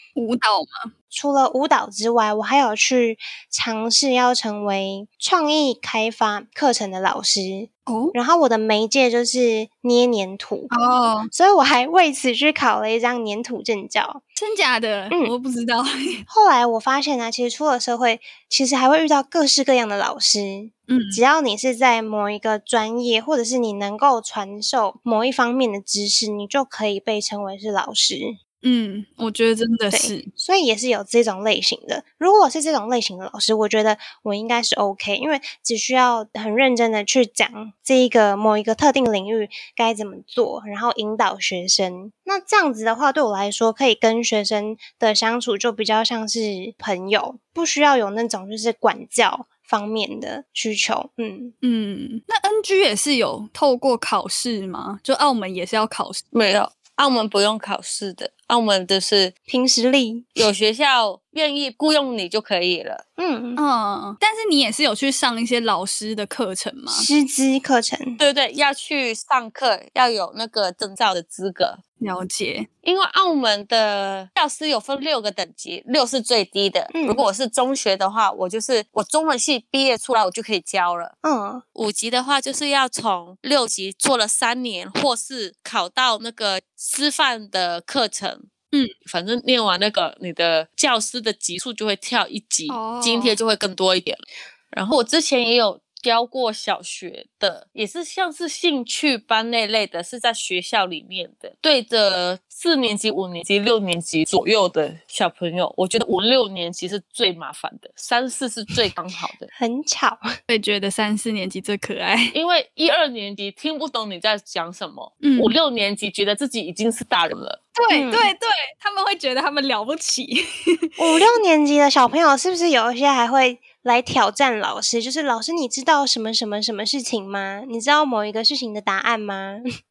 舞蹈嘛，除了舞蹈之外，我还有去尝试要成为创意开发课程的老师，哦然后我的媒介就是捏黏土，哦， 所以我还为此去考了一张粘土证照。真假的，嗯我不知道。 后来我发现啊，其实出了社会，其实还会遇到各式各样的老师。嗯只要你是在某一个专业，或者是你能够传授某一方面的知识，你就可以被称为是老师。嗯，我觉得真的对是，所以也是有这种类型的。如果我是这种类型的老师，我觉得我应该是 OK，因为只需要很认真的去讲这一个某一个特定领域该怎么做，然后引导学生。那这样子的话，对我来说，可以跟学生的相处就比较像是朋友，不需要有那种就是管教方面的需求。嗯，嗯，那 NG 也是有透过考试吗？就澳门也是要考试，没有。澳门不用考试的，澳门就是凭实力。有学校愿意雇佣你就可以了。嗯，嗯，但是你也是有去上一些老师的课程吗？师资课程。对对，要去上课，要有那个证照的资格。了解，因为澳门的教师有分六个等级，六是最低的。嗯如果我是中学的话，我就是我中文系毕业出来，我就可以教了。嗯，五级的话，就是要从六级做了三年，或是考到那个师范的课程。嗯，反正念完那个，你的教师的级数就会跳一级，津哦贴就会更多一点了。然后我之前也有教过小学的，也是像是兴趣班那类的，是在学校里面的，对着四年级、五年级、六年级左右的小朋友，我觉得五六年级是最麻烦的，三四是最刚好的。很巧。会觉得三四年级最可爱。因为一二年级听不懂你在讲什么，嗯五六年级觉得自己已经是大人了，对嗯对对，他们会觉得他们了不起。五六年级的小朋友是不是有一些还会来挑战老师？就是老师，你知道什么什么什么事情吗？你知道某一个事情的答案吗？